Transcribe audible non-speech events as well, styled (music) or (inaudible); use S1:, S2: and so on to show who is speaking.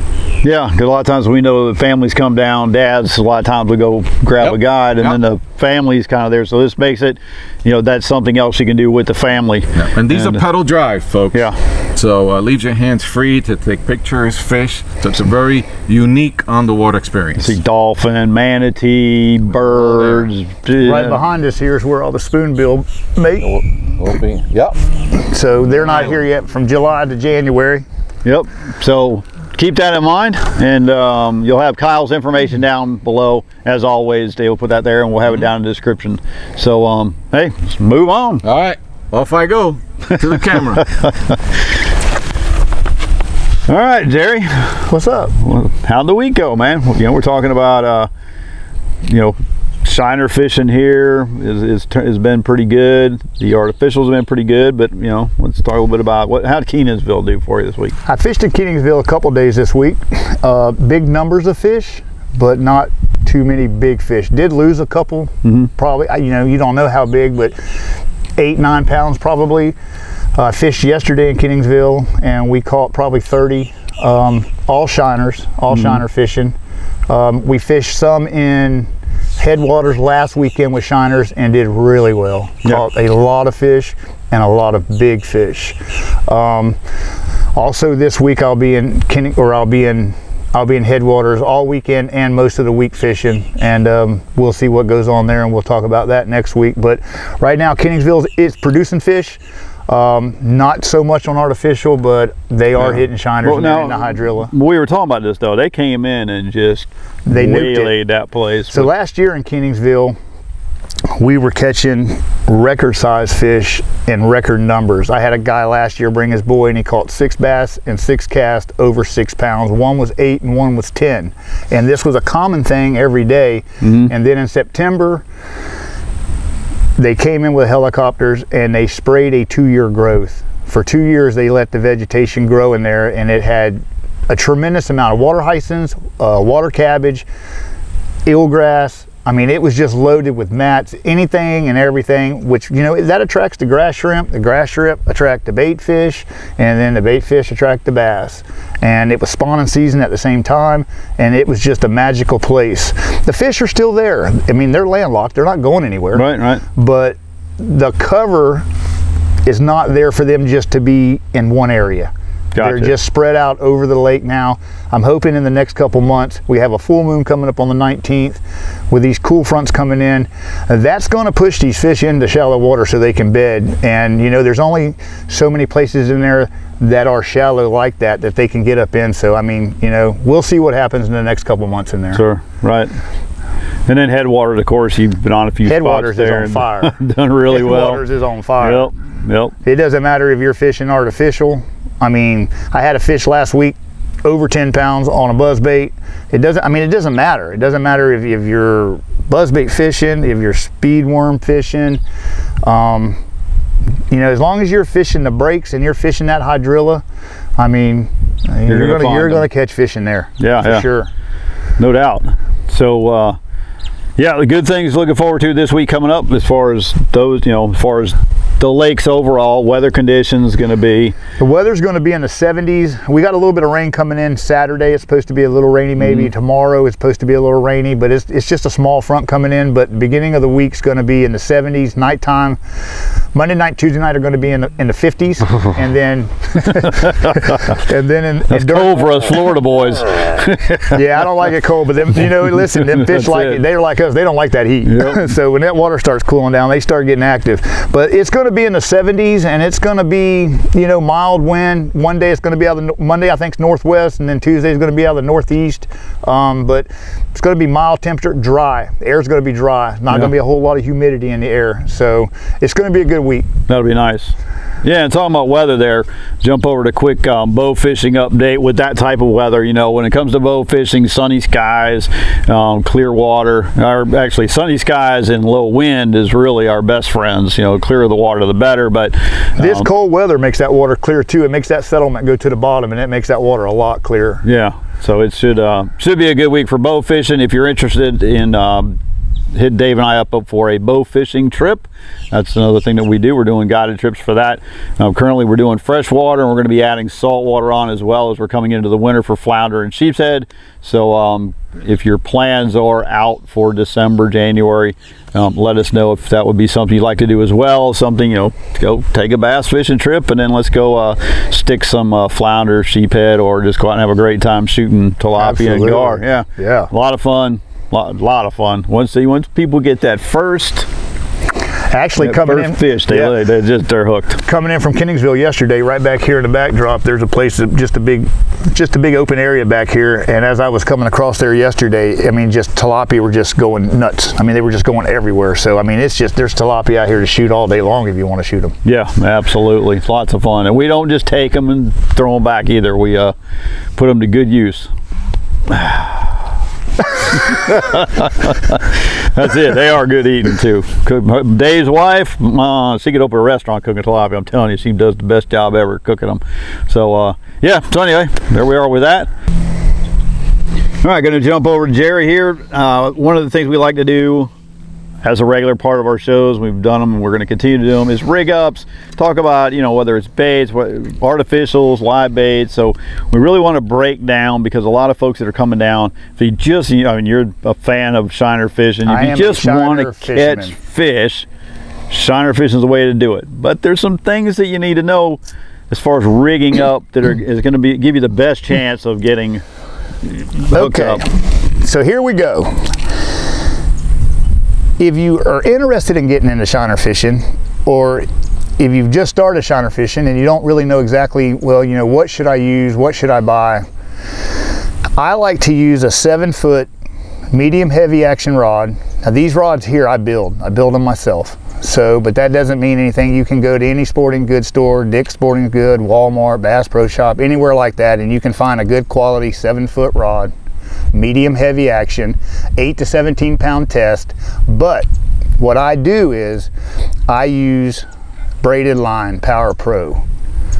S1: Yeah, because a lot of times we know the families come down, dads, a lot of times we go grab
S2: Yep.
S1: a guide, and
S2: Yep.
S1: then the family's kind of there. So this makes it, you know, that's something else you can do with the family.
S2: And these
S1: And-
S2: are pedal drive, folks.
S1: Yeah.
S2: So uh, leave your hands free to take pictures, fish. So it's a very unique underwater experience.
S1: See dolphin, manatee, birds.
S3: Right behind us here is where all the spoonbill mate.
S2: Will be. Yep.
S3: So they're not here yet from July to January.
S1: Yep. So keep that in mind, and um, you'll have Kyle's information down below as always. They'll put that there, and we'll have it down in the description. So um, hey, let's move on.
S2: All right. Off I go to the camera. (laughs)
S1: All right, Gerry.
S3: What's up?
S1: How'd the week go, man? You know, we're talking about uh, you know. Shiner fishing here is, is has been pretty good. The artificials have been pretty good, but you know, let's talk a little bit about what how did do for you this week?
S3: I fished in Kenansville a couple days this week. Uh, big numbers of fish, but not too many big fish. Did lose a couple, probably. You know, you don't know how big, but eight, nine pounds probably. Uh, I fished yesterday in Kenansville, and we caught probably 30. Um, all shiners, all shiner fishing. Um, we fished some in headwaters last weekend with shiners and did really well.
S1: Yeah.
S3: Caught a lot of fish and a lot of big fish. Um, also, this week I'll be in Kenny, or I'll be in I'll be in headwaters all weekend and most of the week fishing, and um, we'll see what goes on there, and we'll talk about that next week. But right now, Kenansville is producing fish. Um, not so much on artificial, but they are
S2: Yeah.
S3: hitting shiners
S1: Well,
S3: and
S1: now-
S3: in the hydrilla.
S1: We were talking about this though. They came in and just
S3: They nuked
S1: waylaid that place.
S3: So last year in Kenansville, we were catching record size fish in record numbers. I had a guy last year bring his boy and he caught six bass and six cast over six pounds. One was eight and one was 10. And this was a common thing every day. And then in September, they came in with helicopters and they sprayed a two-year growth. For two years, they let the vegetation grow in there, and it had a tremendous amount of water hyacinths, uh, water cabbage, eelgrass. I mean, it was just loaded with mats, anything and everything, which, you know, that attracts the grass shrimp. The grass shrimp attract the bait fish, and then the bait fish attract the bass. And it was spawning season at the same time, and it was just a magical place. The fish are still there. I mean, they're landlocked. They're not going anywhere.
S1: Right, right.
S3: But the cover is not there for them just to be in one area.
S1: Gotcha.
S3: They're just spread out over the lake now. I'm hoping in the next couple months we have a full moon coming up on the 19th with these cool fronts coming in. Uh, That's going to push these fish into shallow water so they can bed. And you know, there's only so many places in there that are shallow like that that they can get up in. So I mean, you know, we'll see what happens in the next couple months in there.
S1: Sure, right. And then Headwaters, of course, you've been on a few
S3: Headwaters
S1: spots
S3: is
S1: there
S3: on fire. (laughs)
S1: done really well.
S3: Headwaters is on fire.
S1: Yep, yep.
S3: It doesn't matter if you're fishing artificial. I mean, I had a fish last week over 10 pounds on a buzz bait. It doesn't, I mean, it doesn't matter. It doesn't matter if, if you're buzz bait fishing, if you're speed worm fishing. Um, you know, as long as you're fishing the breaks and you're fishing that hydrilla, I mean, you're,
S1: gonna
S3: gonna, you're
S1: them.
S3: gonna catch fish in there.
S1: Yeah,
S3: for
S1: yeah.
S3: sure.
S1: No doubt. So, uh, yeah, the good things looking forward to this week coming up as far as those, you know, as far as the lakes overall, weather conditions going to be.
S3: The weather's going to be in the 70s. We got a little bit of rain coming in Saturday. It's supposed to be a little rainy maybe. Mm-hmm. Tomorrow it's supposed to be a little rainy, but it's, it's just a small front coming in. But beginning of the week's going to be in the 70s. Nighttime, Monday night, Tuesday night are going to be in the, in the 50s. (laughs) and then, (laughs) and then in,
S1: It's
S3: and during-
S1: cold for us Florida boys. (laughs)
S3: yeah, I don't like it cold, but them, you know, listen, them fish like
S1: it.
S3: it. They're like us. They don't like that heat.
S1: Yep.
S3: so when that water starts cooling down, they start getting active. But it's going to be in the 70s, and it's going to be, you know, mild wind. One day it's going to be out of the Monday, I think, is northwest, and then Tuesday is going to be out of the northeast. Um, but it's going to be mild temperature, dry. The air's going to be dry. Not
S1: Yeah.
S3: going to be a whole lot of humidity in the air. So it's going to be a good week.
S1: That'll be nice. Yeah, and talking about weather there, jump over to quick um, bow fishing update with that type of weather. You know, when it comes to bow fishing, sunny skies, um, clear water, or actually sunny skies and low wind is really our best friends. You know, clearer the water, the better. But
S3: This
S1: um,
S3: cold weather makes that water clear too. It makes that settlement go to the bottom, and it makes that water a lot clearer.
S1: Yeah, so it should uh, should be a good week for bow fishing. If you're interested in um, hit Dave and I up for a bow fishing trip. That's another thing that we do. We're doing guided trips for that. Um, currently, we're doing freshwater, and we're going to be adding saltwater on as well as we're coming into the winter for flounder and sheep's head. So, um, if your plans are out for December, January, um, let us know if that would be something you'd like to do as well. Something you know, go take a bass fishing trip, and then let's go uh, stick some uh, flounder, sheephead, or just go out and have a great time shooting tilapia and gar. Yeah,
S3: Yeah.
S1: a lot of fun. Lot, lot of fun. Once they, once people get that first,
S3: Actually,
S1: that
S3: coming
S1: first
S3: in,
S1: fish, they,
S3: yeah.
S1: they just they're hooked.
S3: coming in from Kenansville yesterday, right back here in the backdrop, there's a place that just a big, just a big open area back here. And as I was coming across there yesterday, I mean, just tilapia were just going nuts. I mean, they were just going everywhere. So I mean, it's just there's tilapia out here to shoot all day long if you want to shoot them.
S1: Yeah, absolutely. It's lots of fun, and we don't just take them and throw them back either. We uh, put them to good use. (sighs) (sighs) (sighs) (laughs) That's it. They are good eating too. Dave's wife, uh, she could open a restaurant cooking tilapia. I'm telling you, she does the best job ever cooking them. So uh, yeah. So anyway, there we are with that. All right, going to jump over to Gerry here. Uh, one of the things we like to do as a regular part of our shows, we've done them we're going to continue to do them, is rig ups, talk about, you know, whether it's baits, what, artificials, live baits. So we really want to break down because a lot of folks that are coming down, if you just, you know, I mean, you're a fan of shiner fishing, if you just want to catch fish, shiner fishing is the way to do it. But there's some things that you need to know as far as rigging up that are is going to be give you the best chance of getting hooked
S3: Okay.
S1: up.
S3: So here we go. If you are interested in getting into shiner fishing, or if you've just started shiner fishing and you don't really know exactly, well, you know, what should I use? What should I buy? I like to use a seven foot medium heavy action rod. Now these rods here I build. I build them myself. So, but that doesn't mean anything. You can go to any sporting goods store, Dick's Sporting Good, Walmart, Bass Pro Shop, anywhere like that, and you can find a good quality seven foot rod medium heavy action, 8 to 17 pound test. But What I do is I use braided line Power Pro.